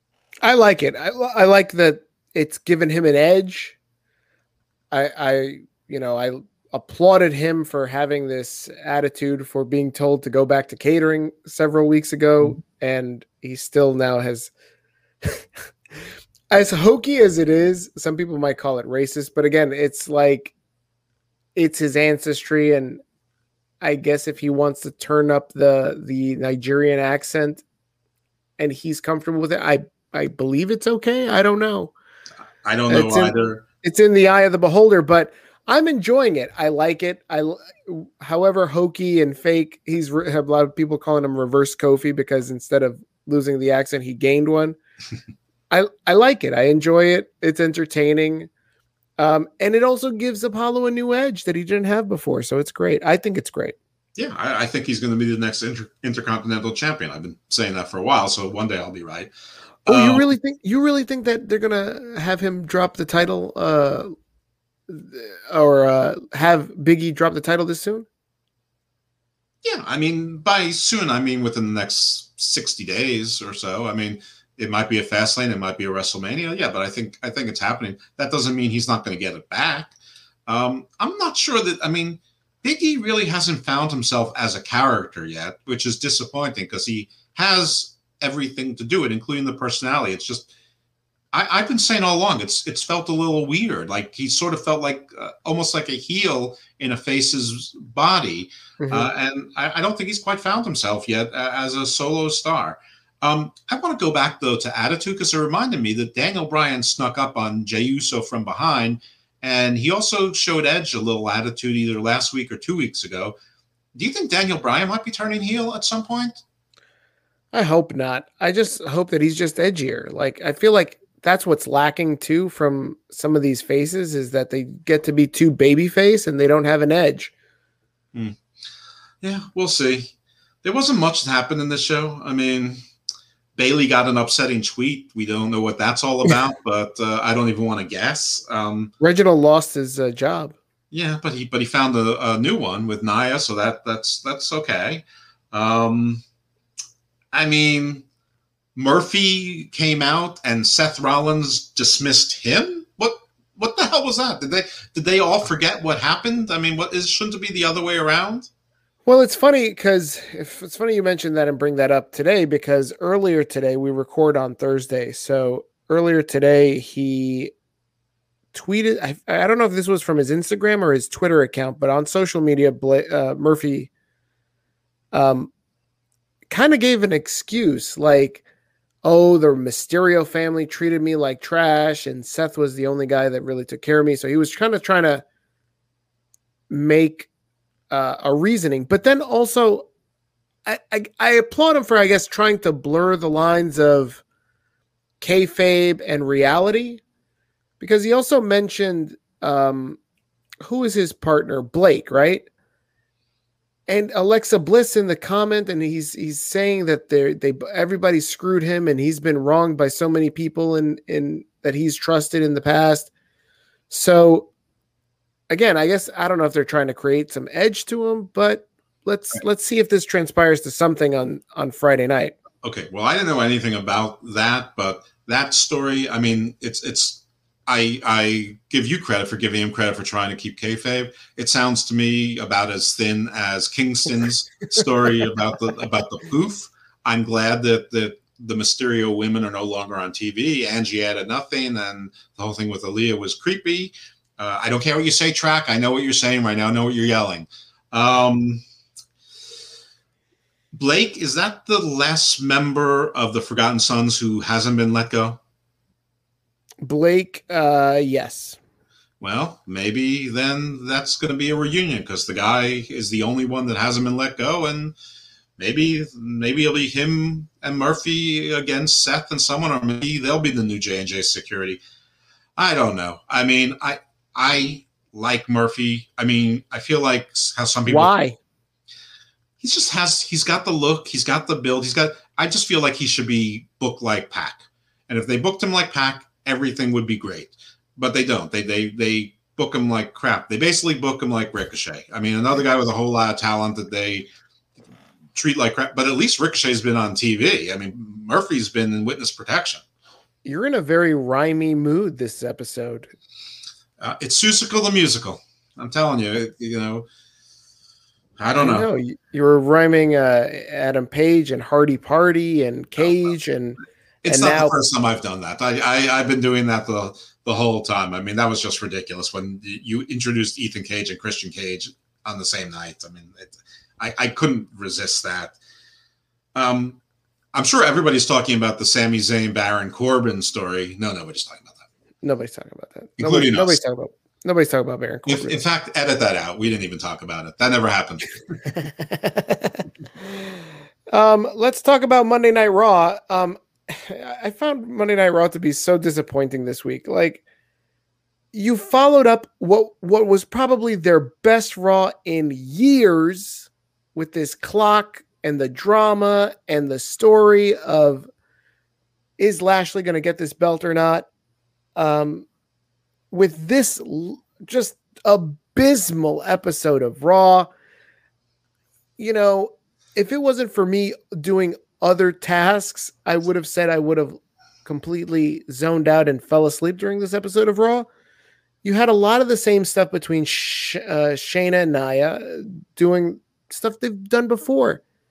I like it. I, I like that it's given him an edge. I, I, you know, I applauded him for having this attitude for being told to go back to catering several weeks ago, mm-hmm. and he still now has. as hokey as it is, some people might call it racist, but again, it's like it's his ancestry and I guess if he wants to turn up the the Nigerian accent and he's comfortable with it, I I believe it's okay. I don't know. I don't know it's either. In, it's in the eye of the beholder, but I'm enjoying it. I like it. I, however, hokey and fake. He's have a lot of people calling him reverse Kofi because instead of losing the accent, he gained one. I I like it. I enjoy it. It's entertaining. Um, and it also gives Apollo a new edge that he didn't have before. So it's great. I think it's great. Yeah, I, I think he's going to be the next inter- intercontinental champion. I've been saying that for a while, so one day I'll be right. Oh, um, you really think you really think that they're going to have him drop the title, uh, or uh, have Biggie drop the title this soon? Yeah, I mean by soon, I mean within the next sixty days or so. I mean, it might be a Fastlane, it might be a WrestleMania. Yeah, but I think I think it's happening. That doesn't mean he's not going to get it back. Um, I'm not sure that. I mean, Biggie really hasn't found himself as a character yet, which is disappointing because he has everything to do it, including the personality. It's just I, have been saying all along, it's it's felt a little weird. Like he sort of felt like uh, almost like a heel in a face's body, mm-hmm. uh, and I, I, don't think he's quite found himself yet uh, as a solo star. Um, I want to go back though to attitude because it reminded me that Daniel Bryan snuck up on Jey Uso from behind, and he also showed Edge a little attitude either last week or two weeks ago. Do you think Daniel Bryan might be turning heel at some point? I hope not. I just hope that he's just edgier. Like I feel like that's what's lacking too from some of these faces is that they get to be too baby face and they don't have an edge. Hmm. Yeah, we'll see. There wasn't much that happened in this show. I mean, Bayley got an upsetting tweet. We don't know what that's all about, but uh, I don't even want to guess. Um, Reginald lost his uh, job. Yeah, but he but he found a, a, new one with Nia, so that that's that's okay. Um, I mean, Murphy came out and Seth Rollins dismissed him. What what the hell was that? Did they did they all forget what happened? I mean, what is shouldn't it be the other way around? Well, it's funny because it's funny you mentioned that and bring that up today because earlier today we record on Thursday. So earlier today he tweeted. I, I don't know if this was from his Instagram or his Twitter account, but on social media, uh, Murphy um kind of gave an excuse like oh, the Mysterio family treated me like trash, and Seth was the only guy that really took care of me. So he was kind of trying to make uh, a reasoning, but then also, I, I, I applaud him for, I guess, trying to blur the lines of kayfabe and reality, because he also mentioned um, who is his partner, Blake, right? and Alexa Bliss in the comment, and he's he's saying that they they everybody screwed him, and he's been wronged by so many people, in in that he's trusted in the past. So, again, I guess I don't know if they're trying to create some edge to him, but let's right. let's see if this transpires to something on on Friday night. Okay, well, I didn't know anything about that, but that story, I mean, it's it's I I give you credit for giving him credit for trying to keep kayfabe. It sounds to me about as thin as Kingston's story about the about the poof. I'm glad that that the Mysterio women are no longer on TV. Angie added nothing, and the whole thing with Aalyah was creepy. Uh, I don't care what you say, track. I know what you're saying right now. I know what you're yelling. Um, Blake, is that the last member of the Forgotten Sons who hasn't been let go? Blake, uh, yes. Well, maybe then that's going to be a reunion because the guy is the only one that hasn't been let go, and maybe maybe it'll be him and Murphy against Seth and someone, or maybe they'll be the new J and J security. I don't know. I mean, I I like Murphy. I mean, I feel like how some people why he just has he's got the look, he's got the build, he's got. I just feel like he should be booked like Pac, and if they booked him like Pac, everything would be great. But they don't. They they they book him like crap. They basically book him like Ricochet. I mean, another guy with a whole lot of talent that they treat like crap. But at least Ricochet's been on TV. I mean, Murphy's been in witness protection. You're in a very rhymy mood this episode. Uh, it's Seussical the musical. I'm telling you, it, you know. I don't I know. know. You were rhyming uh, Adam Page and Hardy Party and Cage and it's and not now, the first time I've done that. I, I have been doing that the the whole time. I mean, that was just ridiculous when you introduced Ethan Cage and Christian Cage on the same night. I mean, it, I I couldn't resist that. Um, I'm sure everybody's talking about the Sami Zayn Baron Corbin story. No, nobody's talking. Nobody's talking about that. Including Nobody, nobody's talking about. Nobody's talking about Baron Corbin. If, in fact, edit that out. We didn't even talk about it. That never happened. um, let's talk about Monday Night Raw. Um, I found Monday Night Raw to be so disappointing this week. Like you followed up what what was probably their best Raw in years with this clock and the drama and the story of is Lashley going to get this belt or not? Um, with this just abysmal episode of Raw, you know, if it wasn't for me doing other tasks, I would have said I would have completely zoned out and fell asleep during this episode of Raw. you had a lot of the same stuff between Sh- uh, Shayna and Nia doing stuff they've done before.